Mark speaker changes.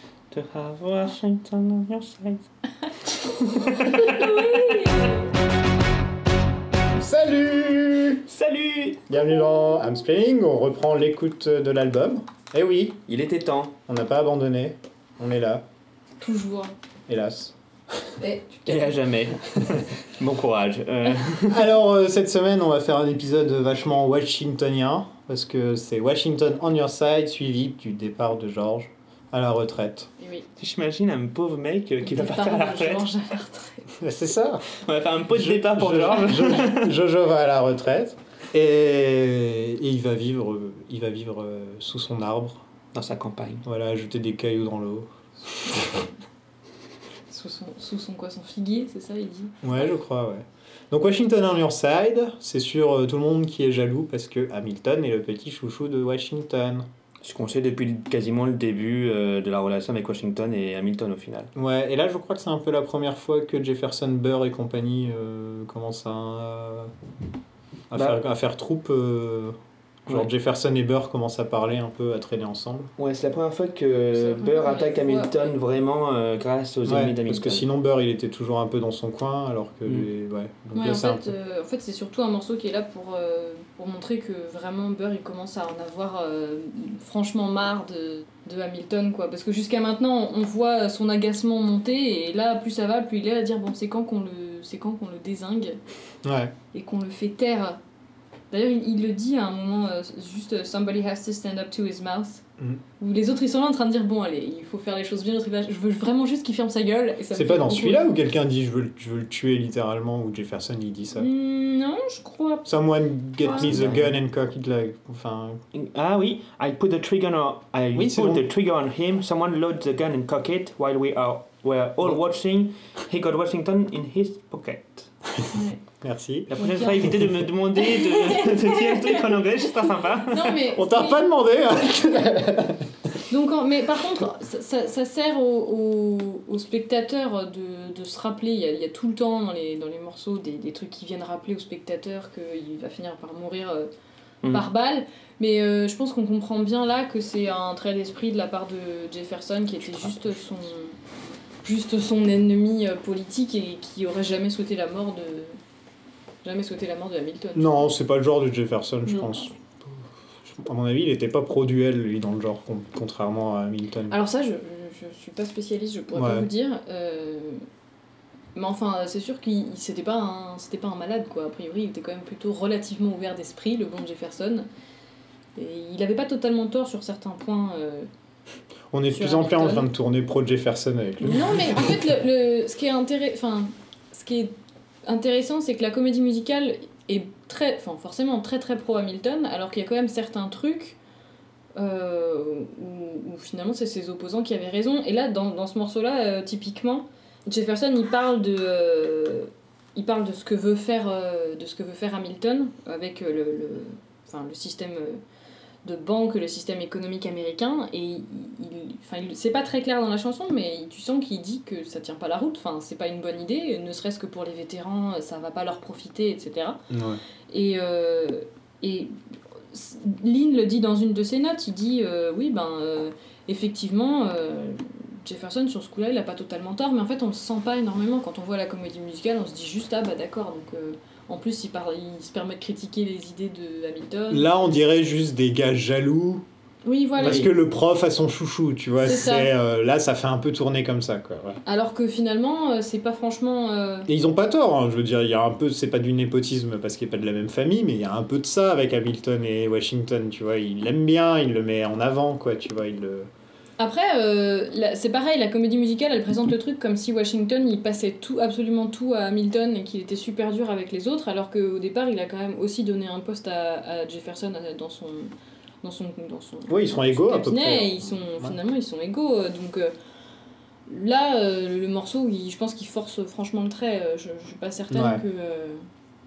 Speaker 1: to have Washington on your side.
Speaker 2: Salut
Speaker 1: Salut
Speaker 2: Bienvenue dans Hamsplaying, on reprend l'écoute de l'album. Eh oui,
Speaker 1: Il était temps.
Speaker 2: on n'a pas abandonné, on est là,
Speaker 3: Toujours.
Speaker 2: hélas.
Speaker 1: Eh,
Speaker 3: Et tu
Speaker 1: Et à jamais. bon courage. Euh,
Speaker 2: Alors euh, cette semaine, on va faire un épisode vachement washingtonien, parce que c'est Washington on your side, suivi du départ de George à la retraite.
Speaker 3: oui.
Speaker 1: J'imagine un pauvre mec euh, qui va partir à la retraite.
Speaker 3: Georges à la retraite.
Speaker 2: C'est ça
Speaker 1: On va faire un pot de
Speaker 2: Je-
Speaker 1: départ pour
Speaker 2: je-
Speaker 1: Georges.
Speaker 2: je- Jojo va à la retraite, et, et il va vivre, il va vivre euh, sous son arbre,
Speaker 1: Dans sa campagne.
Speaker 2: voilà, jeter des cailloux dans l'eau.
Speaker 3: Sous son, sous son quoi Son figuier, c'est ça, il dit
Speaker 2: Ouais, je crois, ouais. Donc Washington on your side, c'est sûr euh, tout le monde qui est jaloux parce que Hamilton est le petit chouchou de Washington.
Speaker 1: Ce qu'on sait depuis le- quasiment le début euh, de la relation avec Washington et Hamilton au final.
Speaker 2: Ouais, et là je crois que c'est un peu la première fois que Jefferson Burr et compagnie euh, commencent à,
Speaker 1: Bah.
Speaker 2: à, faire, à faire troupe. euh, genre
Speaker 1: Ouais.
Speaker 2: Jefferson et Burr commencent à parler un peu, à traîner ensemble.
Speaker 1: Ouais, c'est la première fois
Speaker 3: C'est
Speaker 1: que
Speaker 3: la
Speaker 1: Burr
Speaker 3: première
Speaker 1: attaque
Speaker 3: fois.
Speaker 1: Hamilton vraiment euh, grâce aux
Speaker 2: Ouais,
Speaker 1: ennemis
Speaker 2: parce que
Speaker 1: d'Hamilton.
Speaker 2: sinon Burr il était toujours un peu dans son coin alors que...
Speaker 1: Mm.
Speaker 2: les- ouais, donc
Speaker 3: Ouais,
Speaker 2: là,
Speaker 3: en
Speaker 2: c'est un
Speaker 3: fait, euh, en fait c'est surtout un morceau qui est là pour, euh, pour montrer que vraiment Burr il commence à en avoir euh, franchement marre de, de Hamilton quoi. Parce que jusqu'à maintenant on voit son agacement monter et là plus ça va plus il est à dire bon c'est quand qu'on le c'est quand qu'on le désingue
Speaker 2: peu- ouais.
Speaker 3: et qu'on le fait taire. D'ailleurs il, il le dit à un moment euh, juste euh, somebody has to stand up to his mouth.
Speaker 2: Mhm.
Speaker 3: Où les autres ils sont là en train de dire bon allez il faut faire les choses bien l'autre, il va- je veux vraiment juste qu'il ferme sa gueule. et ça me fait
Speaker 2: C'est pas dans
Speaker 3: beaucoup-
Speaker 2: celui-là où quelqu'un dit je veux, le- je veux le tuer littéralement ou Jefferson il dit ça
Speaker 3: Hmm, Non je crois
Speaker 2: Someone get
Speaker 3: Ah,
Speaker 2: me the
Speaker 1: ouais.
Speaker 2: gun and cock it like. Enfin,
Speaker 1: Ah oui, I put the trigger on, I
Speaker 2: Oui, c'est
Speaker 1: put
Speaker 2: bon.
Speaker 1: the trigger on him. Someone load the gun and cock it while we are were all watching. He got Washington in his pocket.
Speaker 3: Ouais.
Speaker 2: merci.
Speaker 1: La prochaine fois, évitez de me demander de, de dire un truc en anglais, c'est pas sympa.
Speaker 3: Non mais.
Speaker 2: On t'a
Speaker 3: mais-
Speaker 2: pas demandé hein
Speaker 3: Donc, en- mais par contre, ça, ça- ça sert aux, aux- aux spectateurs de, de se rappeler. Il y, a, il y a tout le temps dans les, dans les morceaux des, des trucs qui viennent rappeler aux spectateurs qu'il va finir par mourir euh,
Speaker 1: Mm.
Speaker 3: par balle. Mais euh, je pense qu'on comprend bien là que c'est un trait d'esprit de la part de Jefferson qui était juste son juste son ennemi euh, politique et qui aurait jamais souhaité la mort de jamais souhaité la mort de Hamilton.
Speaker 2: Non, c'est pas le genre de Jefferson, je
Speaker 3: Non.
Speaker 2: pense. Je- À mon avis, il était pas pro-duel, lui, dans le genre, con- contrairement à Hamilton.
Speaker 3: Alors ça, je, je, je suis pas spécialiste, je pourrais
Speaker 2: Ouais.
Speaker 3: pas vous dire. euh, mais enfin, c'est sûr qu'il il- c'était pas un c'était pas un malade quoi. A priori, il était quand même plutôt relativement ouvert d'esprit, le bon Jefferson. Et il avait pas totalement tort sur certains points. euh.
Speaker 2: On est de
Speaker 3: Sur
Speaker 2: plus en plus en
Speaker 3: Hamilton.
Speaker 2: train de tourner pro-Jefferson avec le.
Speaker 3: Non, mais en fait, le, le- ce qui est intéressant, enfin, ce qui est intéressant, c'est que la comédie musicale est très, enfin, forcément très très pro Hamilton, alors qu'il y a quand même certains trucs. euh, où, où finalement c'est ses opposants qui avaient raison. Et là, dans, dans ce morceau-là, euh, typiquement, Jefferson il parle de, euh, il parle de ce que veut faire, euh, de ce que veut faire Hamilton avec euh, le, le- enfin, le système euh, de banque, le système économique américain. Et il, il- enfin, il- c'est pas très clair dans la chanson, mais il- tu sens qu'il dit que ça tient pas la route. Enfin, c'est pas une bonne idée, ne serait-ce que pour les vétérans, ça va pas leur profiter, etc.
Speaker 2: Ouais.
Speaker 3: Et, euh, et s- Lynn le dit dans une de ses notes, il dit euh, oui, ben euh, effectivement, euh, Jefferson sur ce coup-là, il a pas totalement tort, mais en fait on le sent pas énormément. Quand on voit la comédie musicale, on se dit juste ah bah d'accord, donc euh, en plus il, parle, il se permet de critiquer les idées de Hamilton.
Speaker 2: Là, bah, on dirait juste des gars jaloux
Speaker 3: Oui, voilà.
Speaker 2: parce que le prof a son chouchou, tu vois.
Speaker 3: C'est ça.
Speaker 2: C'est euh, là, ça fait un peu tourner comme ça, quoi. ouais.
Speaker 3: Alors que finalement, euh, c'est pas franchement. euh,
Speaker 2: Et ils ont pas tort, hein, je veux dire, il y a un peu, c'est pas du népotisme parce qu'il n'est pas de la même famille, mais il y a un peu de ça avec Hamilton et Washington, tu vois, il l'aime bien, il le met en avant, quoi, tu vois, il le...
Speaker 3: Après, euh, la- c'est pareil, la comédie musicale, elle présente le truc comme si Washington, il passait tout, absolument tout à Hamilton et qu'il était super dur avec les autres, alors qu'au départ, il a quand même aussi donné un poste à, à Jefferson à- dans son... Dans son, dans son
Speaker 2: Oui, ils sont
Speaker 3: dans son
Speaker 2: égaux, à peu
Speaker 3: cabinet,
Speaker 2: près. hein.
Speaker 3: et Ils sont, Finalement, ils sont égaux. euh, Donc euh, là, euh, le morceau, il- je pense qu'il force euh, franchement le trait. euh, Je, je suis pas certaine
Speaker 2: Ouais.
Speaker 3: que... euh,